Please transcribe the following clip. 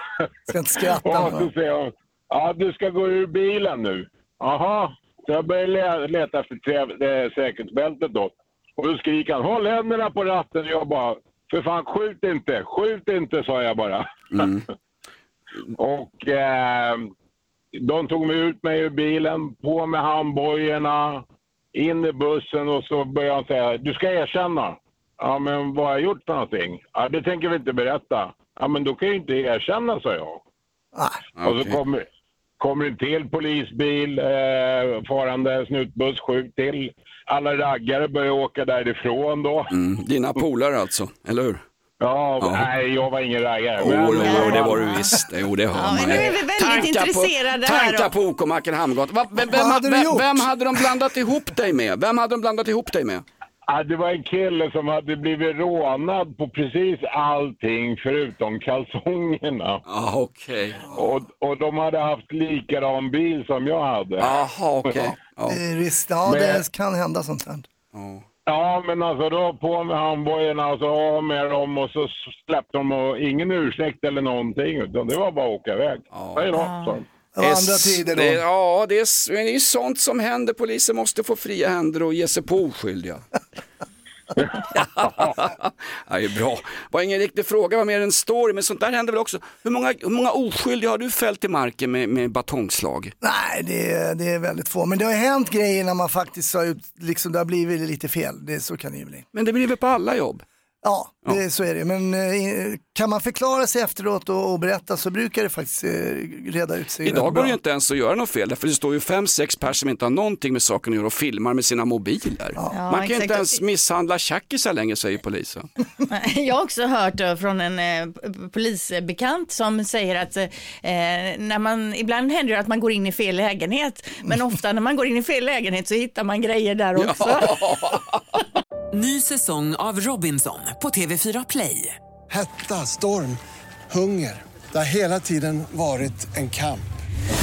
Ska inte skratta. Och så säger hon, ja du ska gå ur bilen nu. Jaha, så jag börjar le- leta efter säkerhetsbältet då. Och då skriker han, håll händerna på ratten. Jag bara, för fan skjut inte, skjut inte sa jag bara. och eh, de tog mig ut mig ur bilen, på med handbojorna, in i bussen och så började han säga, du ska erkänna. Ja, men vad har jag gjort för någonting? Ja, det tänker vi inte berätta. Ja, men då kan jag inte erkänna, sa jag. Och så kommer, kommer en till polisbil, eh, farande snutbuss, sju till. Alla raggare börjar åka därifrån då. Mm, dina polare alltså, eller hur? Ja, nej, jag var ingen raggare. Jo, jo, jo, det var du visst. Jo, det har man. men nu är vi väldigt Tankar intresserade på, här Tankar och- på OK-macken Hamngatan. Va- Vem, vem, vem, vem hade de blandat ihop dig med? Vem hade de blandat ihop dig med? Ja, det var en kille som hade blivit rånad på precis allting förutom kalsongerna. Ja, okej. Och, och de hade haft likadan bil som jag hade. Jaha, okej. Det är Visst, ja Men- det kan hända sånt här. Ja, men alltså då på med handbojorna och så av med dem och så släppte de och ingen ursäkt eller någonting. Utan det var bara att åka iväg. Hej då, sa var andra tider då. Det, ja, det är, det är sånt som händer. Polisen måste få fria händer och ge sig på oskyldiga. ja, det är bra. var ingen riktig fråga, var mer en story, men sånt där händer väl också. Hur många, hur många oskyldiga har du fällt i marken med, med batongslag? Nej, det är, det är väldigt få. Men det har hänt grejer när man faktiskt har ut, liksom, det har blivit lite fel. Det, så kan det ju bli. Men det blir väl på alla jobb? Ja, det, så är det. Men eh, kan man förklara sig efteråt och, och berätta så brukar det faktiskt eh, reda ut sig. Idag går det ju inte ens att göra något fel, för det står ju fem, sex personer som inte har någonting med saken att göra och filmar med sina mobiler. Man kan exakt. inte ens misshandla tjackisar längre, säger polisen. Jag har också hört från en eh, polisbekant som säger att eh, när man, ibland händer det att man går in i fel lägenhet, men ofta när man går in i fel lägenhet så hittar man grejer där också. Ny säsong av Robinson på TV4 Play. Hetta, storm, hunger. Det har hela tiden varit en kamp.